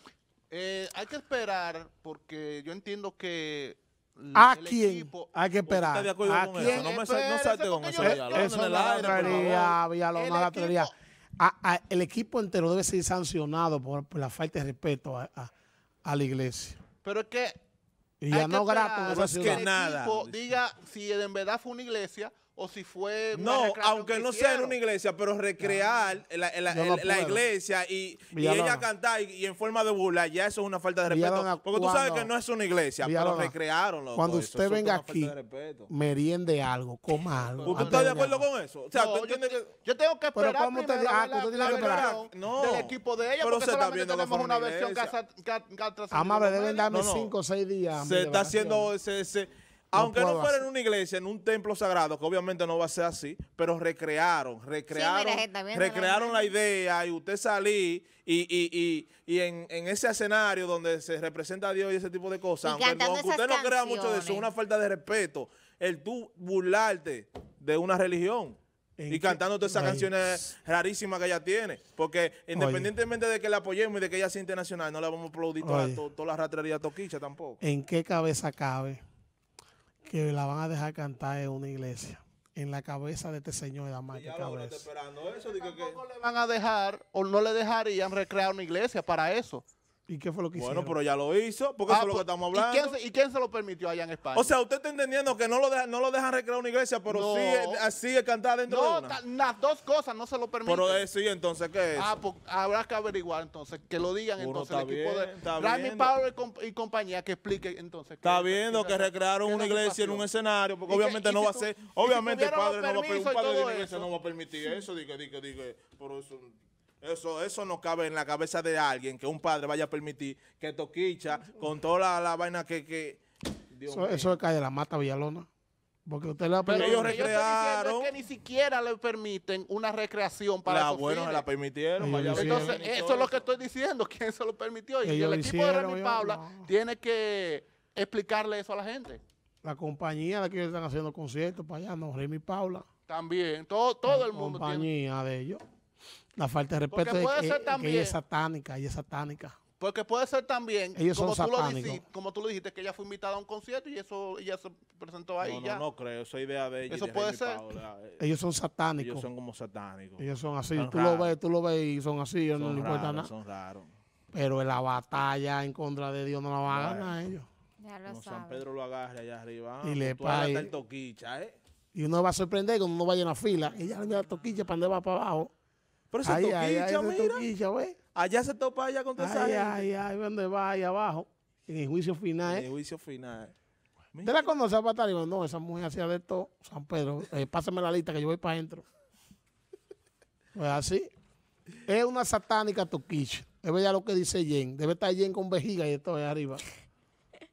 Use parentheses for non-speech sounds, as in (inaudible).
Eh, hay que esperar porque yo entiendo que ¿A el quién equipo- hay que ¿Usted está de esperar? acuerdo ¿A con quién? eso? No, me no salte con eso. el no es. Villalona, no es equipo- A- a- el equipo entero debe ser sancionado por, por la falta de respeto a, a- a la iglesia. Pero es que Y hay ya que no grato esa Pues que nada. equipo diga si en verdad fue una iglesia o si fue una No, aunque que no sea en una iglesia, pero recrear la, la- iglesia y, y ella cantar y, y en forma de burla, ya eso es una falta de respeto. Villalona, Porque tú sabes que no es una iglesia, Villalona, pero recrearon. loco, cuando usted eso venga aquí. Meriende algo, coma algo. ¿Usted está de acuerdo con eso? O sea, No, tú yo, entiendes que... yo tengo que Pero esperar ¿cómo ah, a ver que usted la, que del equipo de ella Pero porque se está solamente viendo que tenemos una versión que, Amable, los deben darme cinco o seis días. se está haciendo, vacaciones. se- se- aunque no fuera en una iglesia, en un templo sagrado, que obviamente no va a ser así, pero recrearon, recrearon, mira, la recrearon la idea y usted salí y, y, y, y en, en ese escenario donde se representa a Dios y ese tipo de cosas, Y aunque, aunque usted esas no crea mucho de eso, es canciones. una falta de respeto, el tú burlarte de una religión. ¿En y qué? cantando todas esas Ay. canciones rarísimas que ella tiene. Porque independientemente de que la apoyemos y de que ella sea internacional, no le vamos a aplaudir toda, Oye. to- toda la ratrería toquicha tampoco. ¿En qué cabeza cabe que la van a dejar cantar en una iglesia? En la cabeza de este señor de Damar, ¿qué Ya lo está cabeza? esperando eso. digo que- le van a dejar o no le dejarían recrear una iglesia para eso. ¿Y qué fue lo que Bueno, hicieron? pero ya lo hizo, porque eso Ah, es lo que pues, estamos ¿y hablando. quién, se, y quién se lo permitió allá en España? O sea, usted está entendiendo que no lo dejan, no lo dejan recrear una iglesia, pero No. sí, así es cantar dentro no, de una. ta- las dos cosas no se lo permiten. Pero eh, sí, entonces, ¿qué es? Ah, pues habrá que averiguar entonces, que lo digan Uno entonces el está equipo de viendo. Power y, comp- y compañía que explique entonces. Está viendo que recrearon una iglesia en un escenario, porque que- obviamente no si va a ser, si obviamente el padre no va a un padre de una iglesia eso. no va a permitir eso, diga, diga, diga, por eso, eso, eso no cabe en la cabeza de alguien que un padre vaya a permitir que Toquicha, con toda la, la vaina que, que Dios Eso, mío. eso es calle la Mata Villalona. Porque usted le ha Pero Ellos recrearon. es que ni siquiera le permiten una recreación para la bueno se la permitieron. Ellos vaya a ver Entonces, eso es lo que estoy diciendo, quién se lo permitió. Y Ellos el equipo de hicieron, Remy Paula no. tiene que explicarle eso a la gente. La compañía de que ellos están haciendo conciertos para allá, no, Remy Paula. También, todo, todo el la mundo tiene. compañía de ellos. La falta de respeto puede que, ser que también- ella es satánica, ella es satánica. Porque puede ser también, Ellos como, son tú lo satánicos. dijiste, como tú lo dijiste, que ella fue invitada a un concierto y eso ella se presentó ahí No, ya. no, no creo, esa idea de ella. y Eso de puede ser. Paula, eh, Ellos son satánicos. ellos son como satánicos. Ellos son así, Son tú lo ves, tú lo ves y son así, ellos no les importa nada. son raros. Pero en la batalla en contra de Dios no la van a ganar ellos. Ya lo Como San. Pedro lo agarre allá arriba. Y ah, le pague. hasta el toquicha, ¿eh? Y uno va a sorprender cuando uno vaya en la fila. Ella le mira toquilla para va para abajo. Pero ay, ay, mira. toquilla, ve. Allá se topa allá con toda esa Ay, gente. ay, ay, ¿dónde va ahí abajo? En el juicio final, En el ¿eh? juicio final. ¿Usted la conoce a Patar? Digo, no, esa mujer hacía de todo. San Pedro, eh, pásame la lista que yo voy para adentro. (laughs) Pues así. Es una satánica toquicha. Es verdad lo que dice Jen. Debe estar Jen con vejiga y esto ahí arriba.